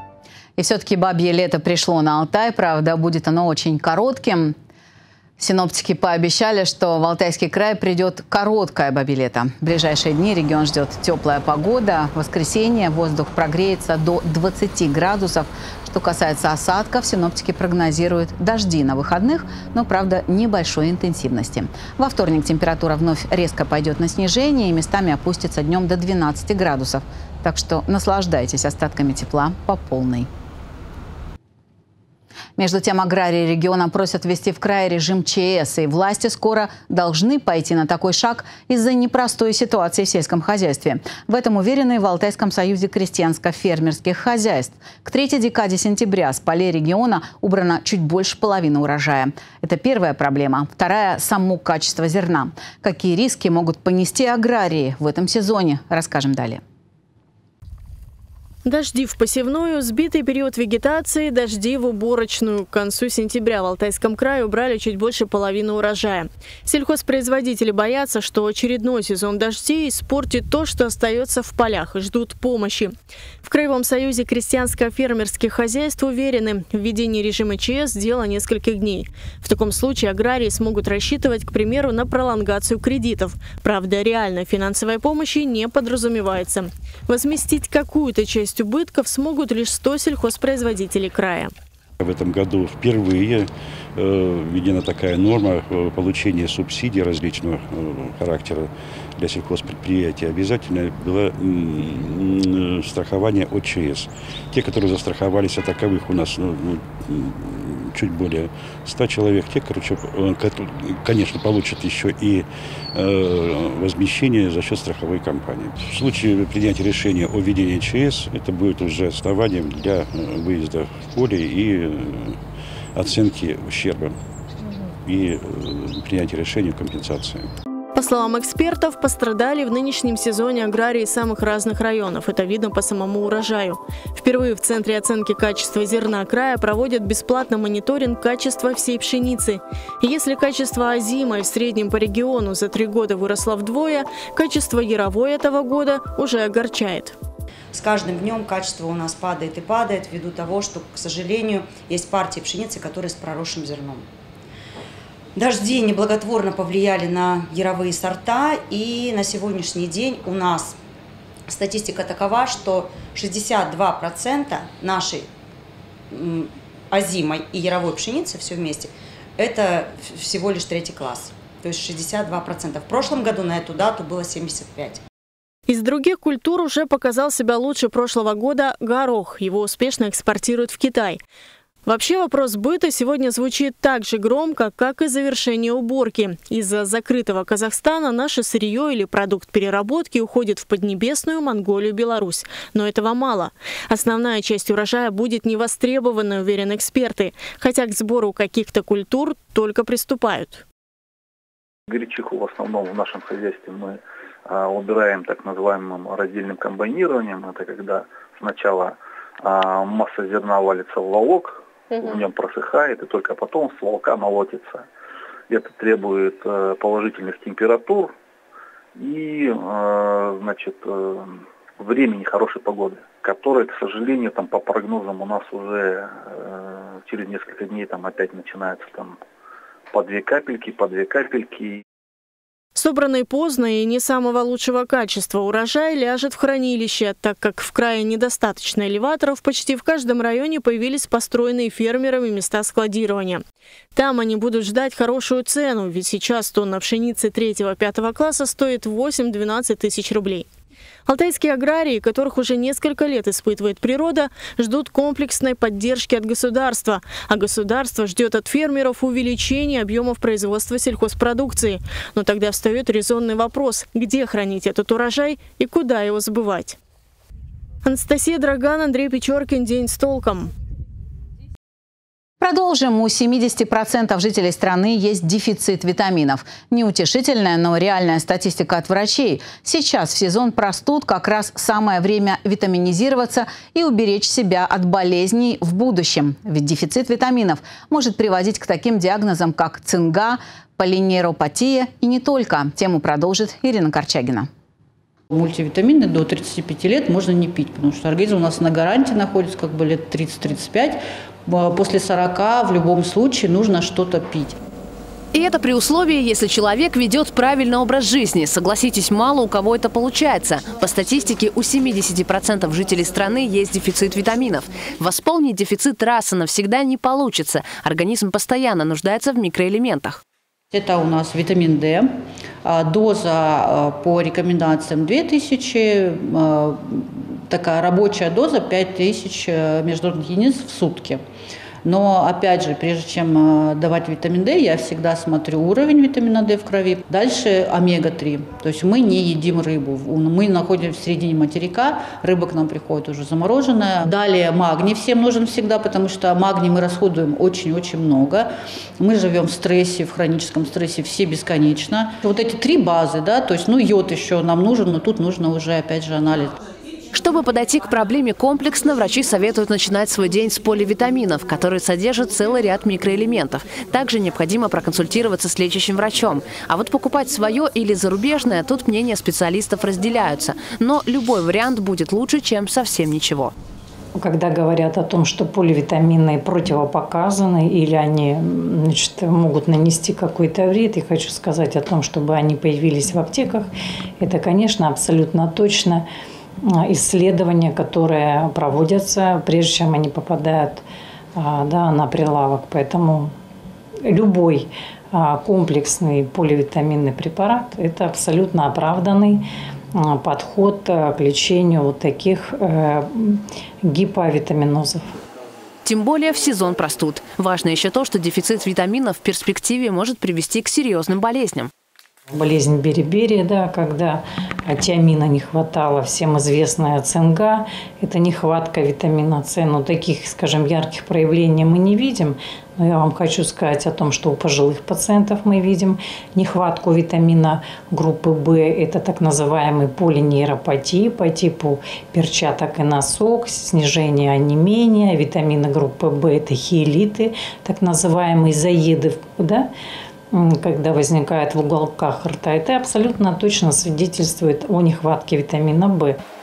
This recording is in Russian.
И все-таки бабье лето пришло на Алтай. Правда, будет оно очень коротким. Синоптики пообещали, что в Алтайский край придет короткое бабье лето. В ближайшие дни регион ждет теплая погода. В воскресенье воздух прогреется до 20 градусов. Что касается осадков, синоптики прогнозируют дожди на выходных, но, правда, небольшой интенсивности. Во вторник температура вновь резко пойдет на снижение и местами опустится днем до 12 градусов. Так что наслаждайтесь остатками тепла по полной. Между тем, аграрии региона просят ввести в крае режим ЧС, и власти скоро должны пойти на такой шаг из-за непростой ситуации в сельском хозяйстве. В этом уверены в Алтайском союзе крестьянско-фермерских хозяйств. К третьей декаде сентября с полей региона убрано чуть больше половины урожая. Это первая проблема. Вторая – само качество зерна. Какие риски могут понести аграрии в этом сезоне, расскажем далее. Дожди в посевную, сбитый период вегетации, дожди в уборочную. К концу сентября в Алтайском крае убрали чуть больше половины урожая. Сельхозпроизводители боятся, что очередной сезон дождей испортит то, что остается в полях, и ждут помощи. В Краевом союзе крестьянско-фермерских хозяйств уверены, введение режима ЧС – дело нескольких дней. В таком случае аграрии смогут рассчитывать, к примеру, на пролонгацию кредитов. Правда, реальной финансовой помощи не подразумевается. Возместить какую-то часть часть убытков смогут лишь 100 сельхозпроизводителей края. В этом году впервые э, введена такая норма э, получения субсидий различного э, характера для сельхозпредприятий. Обязательно было страхование ОЧС. Те, которые застраховались, а таковых у нас ну, ну чуть более 100 человек. Те, короче, конечно, получат еще и возмещение за счет страховой компании. В случае принятия решения о введении ЧС, это будет уже основанием для выезда в поле и Э, оценки ущерба и э, принятия решения компенсации. Словам экспертов, пострадали в нынешнем сезоне аграрии самых разных районов. Это видно по самому урожаю. Впервые в Центре оценки качества зерна края проводят бесплатно мониторинг качества всей пшеницы. Если качество озимой в среднем по региону за три года выросло вдвое, качество яровой этого года уже огорчает с каждым днем качество у нас падает и падает ввиду того, что, к сожалению, есть партии пшеницы, которые с проросшим зерном. Дожди неблаготворно повлияли на яровые сорта, и на сегодняшний день у нас статистика такова, что 62% нашей озимой и яровой пшеницы все вместе – это всего лишь третий класс. То есть 62%. В прошлом году на эту дату было 75%. Из других культур уже показал себя лучше прошлого года горох. Его успешно экспортируют в Китай. Вообще вопрос быта сегодня звучит так же громко, как и завершение уборки. Из-за закрытого Казахстана наше сырье или продукт переработки уходит в Поднебесную, Монголию, Беларусь. Но этого мало. Основная часть урожая будет невостребована, уверены эксперты. Хотя к сбору каких-то культур только приступают. Гречиху в основном в нашем хозяйстве мы а, убираем так называемым раздельным комбайнированием. Это когда сначала а, масса зерна валится в волок, угу. в нем просыхает, и только потом с волка молотится. Это требует э, положительных температур и, э, значит, э, времени хорошей погоды, которая, к сожалению, там по прогнозам у нас уже через несколько дней там опять начинается там по две капельки, по две капельки. Собранный поздно и не самого лучшего качества урожай ляжет в хранилище, так как в крае недостаточно элеваторов, почти в каждом районе появились построенные фермерами места складирования. Там они будут ждать хорошую цену, ведь сейчас тонна пшеницы 3-5 класса стоит 8-12 тысяч рублей. Алтайские аграрии, которых уже несколько лет испытывает природа, ждут комплексной поддержки от государства. А государство ждет от фермеров увеличения объемов производства сельхозпродукции. Но тогда встает резонный вопрос, где хранить этот урожай и куда его сбывать. Анастасия Драган, Андрей Печоркин. День с толком. Продолжим. У 70% жителей страны есть дефицит витаминов. Неутешительная, но реальная статистика от врачей. Сейчас в сезон простуд как раз самое время витаминизироваться и уберечь себя от болезней в будущем. Ведь дефицит витаминов может приводить к таким диагнозам, как цинга, полинейропатия и не только. Тему продолжит Ирина Корчагина. Мультивитамины до 35 лет можно не пить, потому что организм у нас на гарантии находится как бы лет 30-35. После 40 в любом случае нужно что-то пить. И это при условии, если человек ведет правильный образ жизни. Согласитесь, мало у кого это получается. По статистике, у 70% жителей страны есть дефицит витаминов. Восполнить дефицит раз и навсегда не получится. Организм постоянно нуждается в микроэлементах. Это у нас витамин D. А, доза а, по рекомендациям 2000, а, такая рабочая доза 5000 э, международных единиц в сутки. Но, опять же, прежде чем э, давать витамин D, я всегда смотрю уровень витамина D в крови. Дальше омега-3. То есть мы не едим рыбу. Мы находимся в середине материка, рыба к нам приходит уже замороженная. Далее магний всем нужен всегда, потому что магний мы расходуем очень-очень много. Мы живем в стрессе, в хроническом стрессе все бесконечно. Вот эти три базы, да, то есть, ну, йод еще нам нужен, но тут нужно уже, опять же, анализ. Чтобы подойти к проблеме комплексно, врачи советуют начинать свой день с поливитаминов, которые содержат целый ряд микроэлементов. Также необходимо проконсультироваться с лечащим врачом. А вот покупать свое или зарубежное, тут мнения специалистов разделяются. Но любой вариант будет лучше, чем совсем ничего. Когда говорят о том, что поливитамины противопоказаны или они значит, могут нанести какой-то вред, я хочу сказать о том, чтобы они появились в аптеках, это, конечно, абсолютно точно – исследования, которые проводятся, прежде чем они попадают а, да, на прилавок. Поэтому любой а, комплексный поливитаминный препарат – это абсолютно оправданный подход к лечению вот таких э, гиповитаминозов. Тем более в сезон простуд. Важно еще то, что дефицит витаминов в перспективе может привести к серьезным болезням. Болезнь бери-бери, да, когда тиамина не хватало, всем известная цинга, это нехватка витамина С. Но таких, скажем, ярких проявлений мы не видим. Но я вам хочу сказать о том, что у пожилых пациентов мы видим нехватку витамина группы В. Это так называемый полинейропатии по типу перчаток и носок, снижение онемения. Витамины группы В – это хиелиты, так называемые заеды. Да? Когда возникает в уголках рта, это абсолютно точно свидетельствует о нехватке витамина В.